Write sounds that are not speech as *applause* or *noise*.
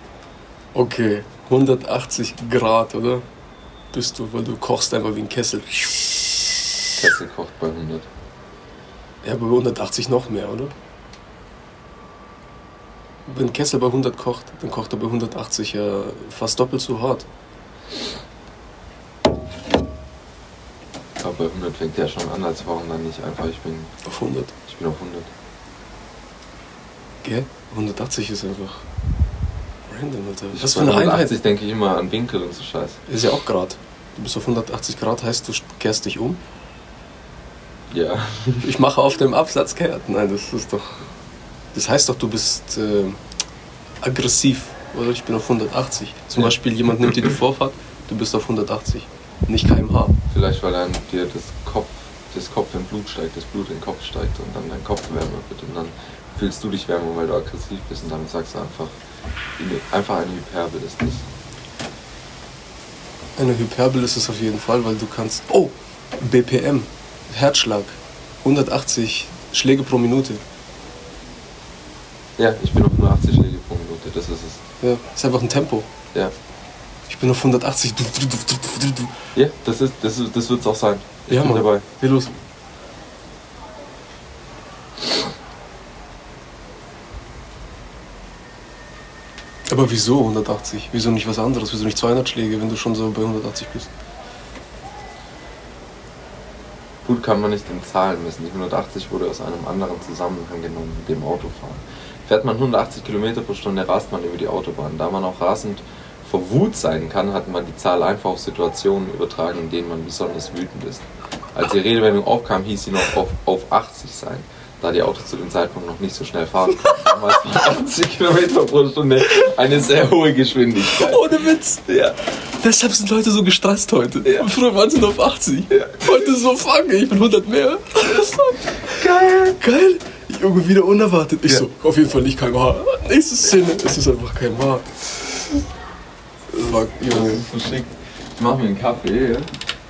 Okay, 180 Grad, oder? Bist du, weil du kochst einfach wie ein Kessel. Kessel kocht bei 100. Ja, aber bei 180 noch mehr, oder? Wenn Kessel bei 100 kocht, dann kocht er bei 180 ja fast doppelt so hart. Aber bei 100 fängt der schon an, als warum dann nicht einfach, ich bin, Auf 100. ich bin auf 100. Gell? 180 ist einfach random, Alter. Ich Was für bei eine Einheit? 180 denke ich immer an Winkel und so Scheiß. Ist ja auch Grad. Du bist auf 180 Grad, heißt du kehrst dich um. Ja, *laughs* Ich mache auf dem Absatz kehrt. Nein, das ist doch. Das heißt doch, du bist äh, aggressiv. Oder ich bin auf 180. Zum Ja. Beispiel, jemand nimmt dir die Vorfahrt, du bist auf 180. Nicht kmh. vielleicht weil dann dir das Kopf, das Kopf im Blut steigt, das Blut in den Kopf steigt und dann dein Kopf wärmer wird und dann fühlst du dich wärmer, weil du aggressiv bist und damit sagst du einfach, einfach eine Hyperbel ist das. Eine Hyperbel ist es auf jeden Fall, weil du kannst. Oh! BPM. Herzschlag. 180 Schläge pro Minute. Ja, ich bin auf 180 Schläge pro Minute, das ist es. Ja, ist einfach ein Tempo. Ja, Ich bin auf 180. ja das, ist, das, ist, das wird's auch sein. Ich Ja, bin Mann. dabei. Geh los. Aber wieso 180? Wieso nicht was anderes? Wieso nicht 200 Schläge, wenn du schon so bei 180 bist? Blut kann man nicht in Zahlen messen. Die 180 wurde aus einem anderen Zusammenhang genommen, dem Autofahren. Fährt man 180 km pro Stunde, rast man über die Autobahn. Da man auch rasend vor Wut sein kann, hat man die Zahl einfach auf Situationen übertragen, in denen man besonders wütend ist. Als die Redewendung aufkam, hieß sie noch auf, auf 80 sein, da die Autos zu dem Zeitpunkt noch nicht so schnell fahren konnten. Damals waren 80 km pro Stunde eine sehr hohe Geschwindigkeit. Ohne Witz! Ja. Deshalb sind Leute so gestresst heute. Früher waren sie nur auf 80. Heute so, fuck, ich bin 100 mehr. Geil! Geil! Junge, wieder unerwartet. Ich Ja. so, auf jeden Fall nicht kein Haar. Nächste Szene, es ist einfach kein Haar. Fuck, Das Junge. ist verschickt. Ich mach mir einen Kaffee. ja?